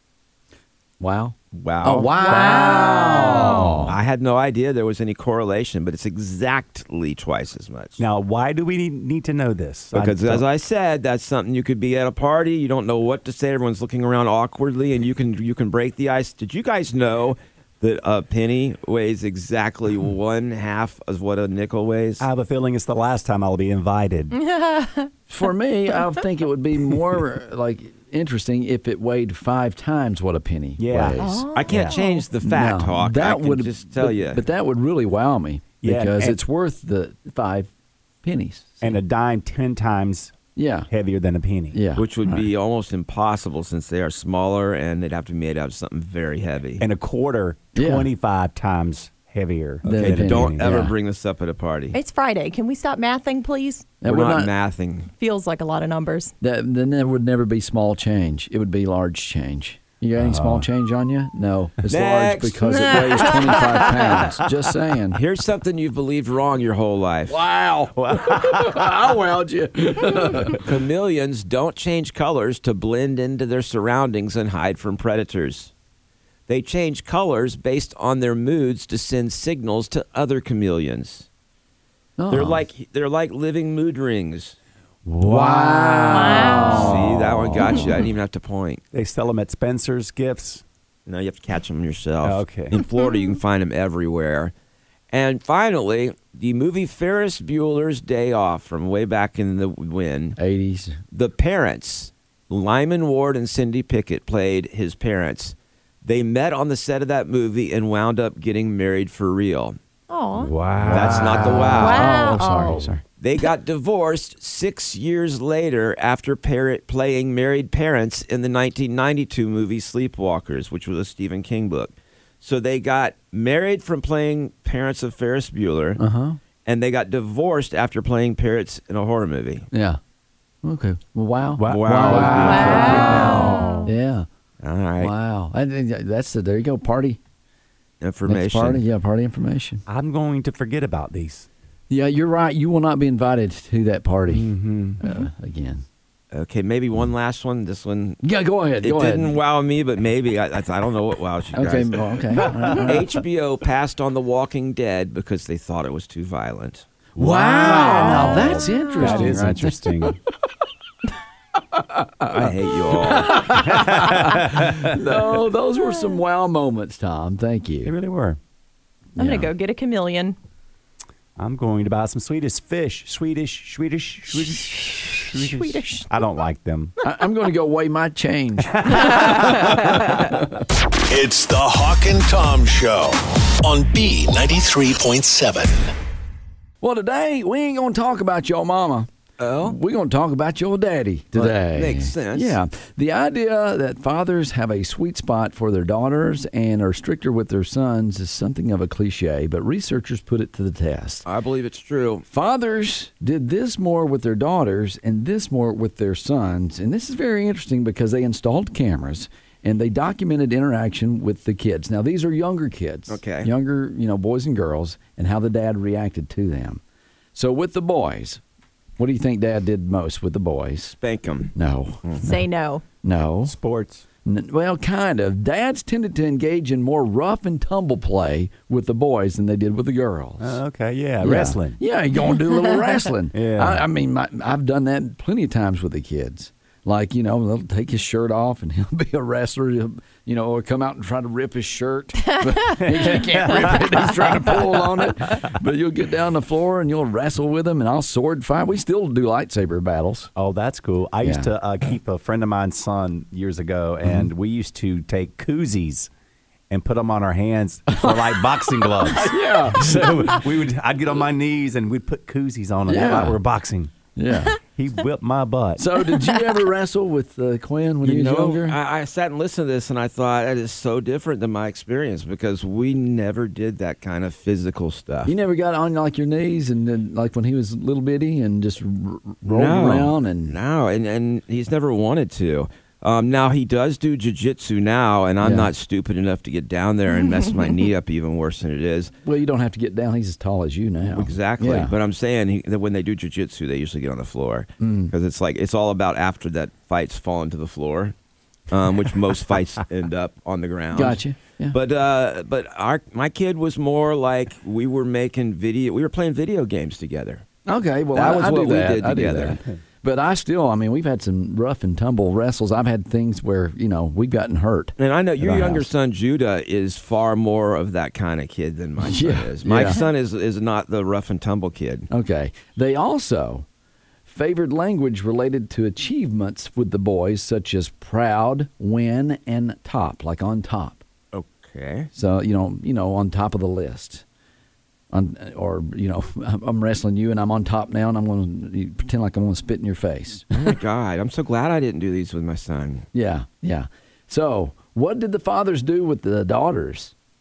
Wow. Wow. Oh, wow. I had no idea there was any correlation, but it's exactly twice as much. Now, why do we need, need to know this? Because as don't- I said, that's something you could be at a party. You don't know what to say. Everyone's looking around awkwardly, and you can you can break the ice. Did you guys know that a penny weighs exactly one half of what a nickel weighs? Uh, I have a feeling it's the last time I'll be invited. For me, I think it would be more like interesting if it weighed five times what a penny Yeah. weighs. I can't change the fact, No, Hawk. That I can would just tell but, you. But that would really wow me Yeah, because and- it's worth the five pennies. and a dime 10 times Yeah. heavier than a penny. Yeah. which would be almost impossible since they are smaller and they'd have to be made out of something very heavy. And a quarter, Yeah. 25 times heavier. Than a than penny, a don't penny. ever yeah. bring this up at a party. It's Friday. Can we stop mathing, please? That We're would not, not- mathing. Feels like a lot of numbers. That, then there would never be small change. It would be large change. You got any small change on you? No. It's large Next. because it weighs 25 pounds. Just saying. Here's something you've believed wrong your whole life. Wow. I wowed you. Chameleons don't change colors to blend into their surroundings and hide from predators. They change colors based on their moods to send signals to other chameleons. They're Oh. like they're like living mood rings. Wow. See, that one got you. I didn't even have to point. They sell them at Spencer's Gifts. No, you have to catch them yourself. Okay. In Florida, you can find them everywhere. And finally, the movie Ferris Bueller's Day Off from way back in the when. 80s. the parents, Lyman Ward and Cindy Pickett, played his parents. They met on the set of that movie and wound up getting married for real. Oh. Wow. That's not the wow. Wow. Oh, I'm sorry. I'm sorry. They got divorced six years later after par- playing married parents in the 1992 movie Sleepwalkers, which was a Stephen King book. So they got married from playing parents of Ferris Bueller, Uh huh. and they got divorced after playing parents in a horror movie. Yeah. Okay. Well, wow. Wow. Wow. Yeah. All right. Wow. And then, yeah, that's the, there you go. Party. Next Information. party. Yeah. Party information. I'm going to forget about these. Yeah, you're right. You will not be invited to that party Mm-hmm. uh, again. Okay, maybe one last one. This one Yeah. Go ahead. it go didn't ahead. wow me, but maybe I, I, I don't know what wows you Okay. guys. well, okay. All right, all right. HBO passed on The Walking Dead because they thought it was too violent. Wow. Now Oh, that's interesting. That is right interesting. Uh, I hate you all. there. No, those were some wow moments, Tom. Thank they you. really were. I'm going to go get a chameleon. I'm going to buy some Swedish fish. Swedish, Swedish, Swedish, Swedish. I don't like them. I, I'm going to go weigh my change. It's the Hawk and Tom Show on B93.7. well, today we ain't going to talk about your mama. Oh, We're going to talk about your daddy today. makes sense. Yeah. The idea that fathers have a sweet spot for their daughters and are stricter with their sons is something of a cliche, but researchers put it to the test. I believe it's true. Fathers did this more with their daughters and this more with their sons. And this is very interesting because they installed cameras and they documented interaction with the kids. Now, these are younger kids. Okay. Younger, you know, boys and girls and how the dad reacted to them. So, with the boys, what do you think dad did most with the boys? Spank them. No. Say no. No. Sports. N- Well, kind of. Dads tended to engage in more rough and tumble play with the boys than they did with the girls. Uh, okay, yeah, Yeah. wrestling. Yeah, you gonna do a little wrestling. Yeah. I, I mean, my, I've done that plenty of times with the kids. Like you know, they'll take his shirt off and he'll be a wrestler. He'll, you know, or come out and try to rip his shirt. But he can't rip it. He's trying to pull on it. But you'll get down the floor and you'll wrestle with him, and I'll sword fight. We still do lightsaber battles. Oh, that's cool. I used Yeah. Mm-hmm. to uh, keep a friend of mine's son years ago, and we used to take koozies and put them on our hands for like boxing gloves. Yeah, So we would, I'd get on my knees and we'd put koozies on them Yeah. like we're boxing. yeah. He whipped my butt. So, did you ever wrestle with uh, Quinn when he You was know, younger? I, I sat and listened to this and I thought that is so different than my experience because we never did that kind of physical stuff. You never got on like your knees and then like when he was little bitty and just r- r- rolled No. around and no, and and he's never wanted to. Um, now he does do jujitsu now, and I'm Yeah. not stupid enough to get down there and mess my knee up even worse than it is. well, you don't have to get down. He's as tall as you now. Exactly, Yeah. but I'm saying he, that when they do jujitsu, they usually get on the floor Mm. because it's like it's all about after that fight's fallen to the floor, um, which most fights end up on the ground. Gotcha. Yeah. But uh, but our my kid was more like we were making video, we were playing video games together. okay, well That I, was I do what we that. did I do together. that. But I still, I mean, we've had some rough and tumble wrestles. I've had things where you know we've gotten hurt. And I know your our younger house. son Judah is far more of that kind of kid than my son Yeah, is. My yeah. son is is not the rough and tumble kid. Okay, they also favored language related to achievements with the boys, such as proud, win, and top, like on top. Okay. So you know, you know, on top of the list, on or you know, I'm I'm wrestling you, and I'm on top now, and I'm going to pretend like I'm going to spit in your face. Oh my God, I'm so glad I didn't do these with my son. yeah, yeah. So, what did the fathers do with the daughters?